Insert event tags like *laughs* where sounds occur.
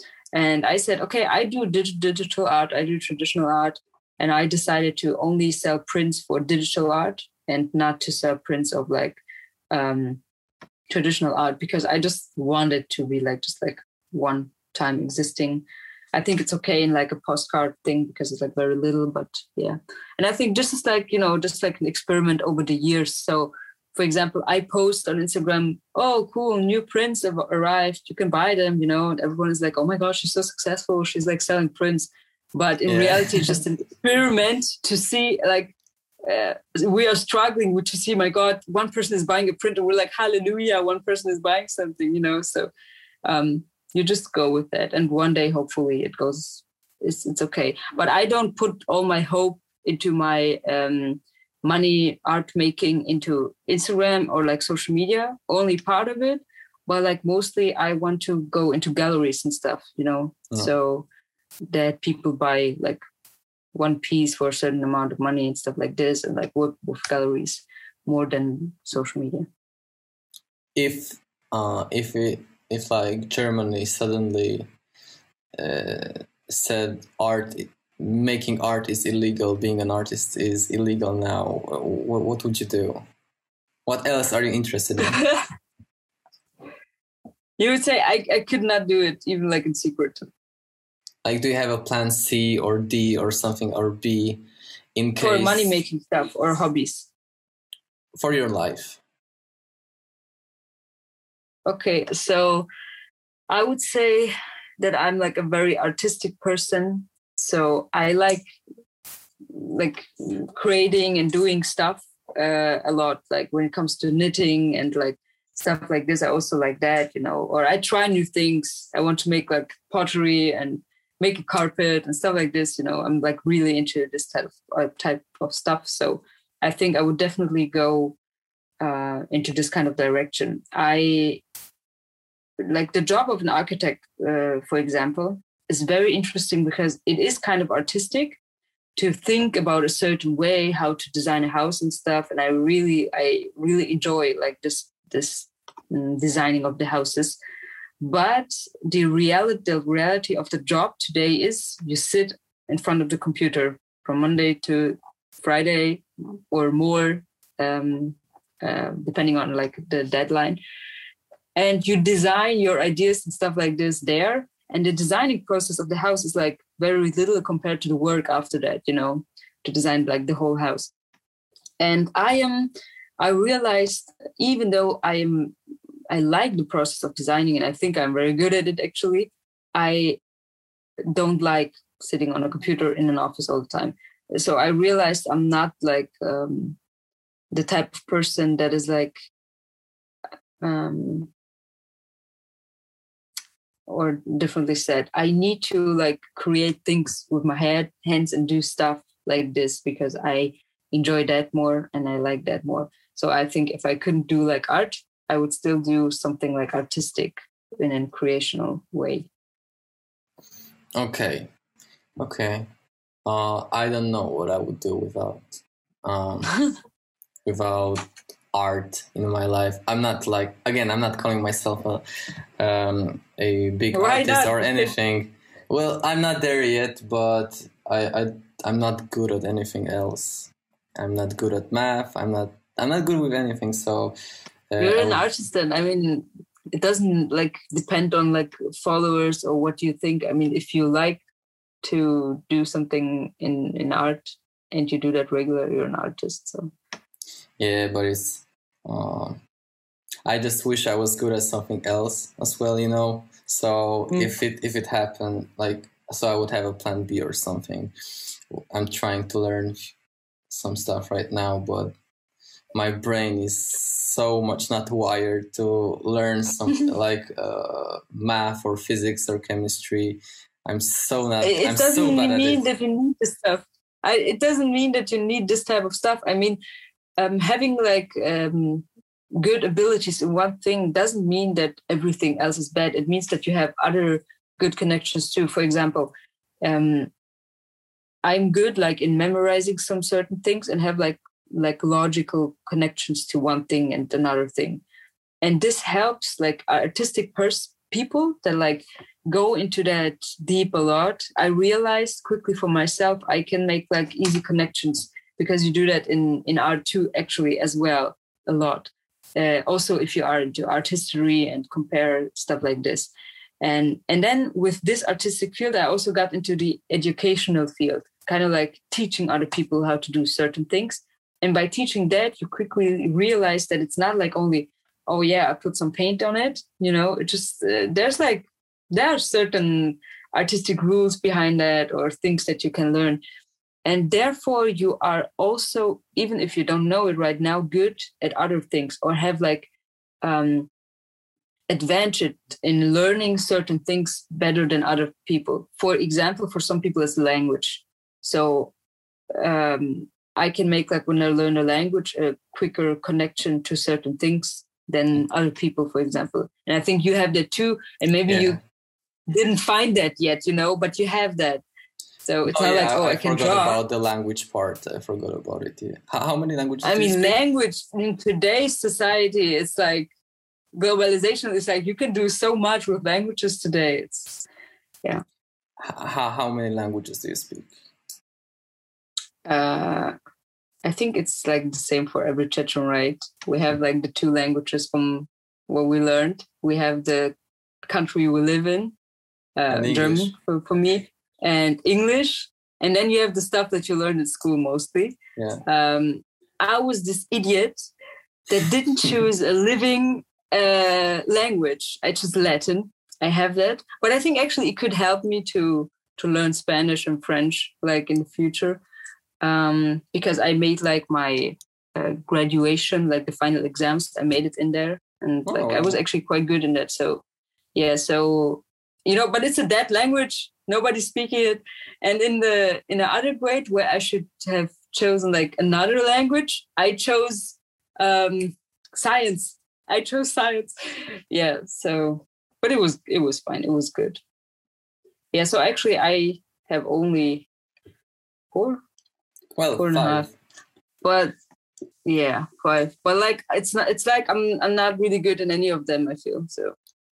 And I said, okay, I do dig- digital art, I do traditional art. And I decided to only sell prints for digital art and not to sell prints of like um, traditional art because I just want it to be like just like one time existing. I think it's okay in like a postcard thing because it's like very little, but yeah. And I think just as like, you know, just like an experiment over the years. So for example, I post on Instagram, oh, cool, new prints have arrived. You can buy them, you know, and everyone is like, oh my gosh, she's so successful. She's like selling prints. But in yeah. reality, it's just *laughs* an experiment to see like uh, we are struggling with to see my god one person is buying a printer we're like hallelujah one person is buying something you know? So um, you just go with that. And one day hopefully it goes it's, it's okay. But i don't put all my hope into my um, money art making into instagram or like social media only part of it. But like mostly i want to go into galleries and stuff you know? Oh. so that people buy like one piece for a certain amount of money and stuff like this and like work with galleries more than social media. If uh if it if like germany suddenly uh, said art making art is illegal being an artist is illegal now what, what would you do? What else are you interested in? *laughs* You would say I, I could not do it even like in secret like, do you have a plan C or D or something or B in case for money making stuff or hobbies for your life? Okay, so I would say that I'm like a very artistic person. So I like like creating and doing stuff uh, a lot. Like when it comes to knitting and like stuff like this, I also like that, you know. Or I try new things. I want to make like pottery and make a carpet and stuff like this you know i'm like really into this type of uh, type of stuff. So i think i would definitely go uh, into this kind of direction. I like the job of an architect uh, for example is very interesting because it is kind of artistic to think about a certain way how to design a house and stuff. And i really i really enjoy like this this um, designing of the houses but the reality, the reality of the job today is you sit in front of the computer from Monday to Friday or more, um, uh, depending on like the deadline, and you design your ideas and stuff like this there. And the designing process of the house is like very little compared to the work after that, you know, to design like the whole house. And I am, I realized even though I am I like the process of designing and I think I'm very good at it actually. I don't like sitting on a computer in an office all the time. So I realized I'm not like um, the type of person that is like, um, or differently said, I need to like create things with my head, hands, and do stuff like this because I enjoy that more and I like that more. So I think if I couldn't do like art, I would still do something like artistic in a creational way. Okay, okay. Uh, I don't know what I would do without um, *laughs* without art in my life. I'm not like again. I'm not calling myself a um, a big Why artist not? or anything. Well, I'm not there yet, but I, I I'm not good at anything else. I'm not good at math. I'm not I'm not good with anything. So You're an artist then. I mean, it doesn't like depend on like followers or what you think. I mean, if you like to do something in in art and you do that regularly you're an artist. So yeah, but it's. Uh, I just wish I was good at something else as well, you know. So mm. if it if it happened, like so, I would have a plan B or something. I'm trying to learn some stuff right now, but my brain is so much not wired to learn *laughs* something like uh, math or physics or chemistry. I'm so not. It, I'm doesn't so mean that you need this stuff. I, it doesn't mean that you need this type of stuff. I mean, um, having like um, good abilities in one thing doesn't mean that everything else is bad. It means that you have other good connections too. For example, um, I'm good like in memorizing some certain things and have like like logical connections to one thing and another thing. And this helps like artistic pers- people that like go into that deep a lot. I realized quickly for myself i can make like easy connections because you do that in in art too actually as well a lot. Uh, also if you are into art history and compare stuff like this. And and then with this artistic field i also got into the educational field kind of like teaching other people how to do certain things and by teaching that you quickly realize that it's not like only oh yeah i put some paint on it you know it just uh, there's like there are certain artistic rules behind that or things that you can learn. And therefore you are also even if you don't know it right now good at other things or have like um advantage in learning certain things better than other people. For example for some people it's language. So um i can make like when i learn a language a quicker connection to certain things than other people for example and i think you have that too and maybe Yeah. you didn't find that yet you know but you have that so it's Oh, not yeah, like oh i, I, can forgot draw about the language part. I forgot about it. Yeah. How, how many languages? I do you mean, language in today's society, it's like globalization. It's like you can do so much with languages today. It's yeah. how, how many languages do you speak? uh, I think it's like the same for every Chechen, right? We have like the two languages from what we learned. We have the country we live in, uh, German for, for me, and English. And then you have the stuff that you learn in school mostly. Yeah. Um, I was this idiot that didn't *laughs* choose a living uh, language. I chose Latin. I have that, but I think actually it could help me to to learn Spanish and French, like in the future, um, because I made like my uh, graduation, like the final exams. I made it in there, and like I was Oh. actually quite good in that. So yeah, so you know, but it's a dead language. Nobody's speaking it, and in the in the other grade where I should have chosen like another language, I chose um, science. I chose science. *laughs* Yeah, so but it was it was fine. It was good. Yeah, so actually I have only four, Well, four and a half. But yeah, five. But like it's not it's like I'm I'm not really good in any of them, I feel. So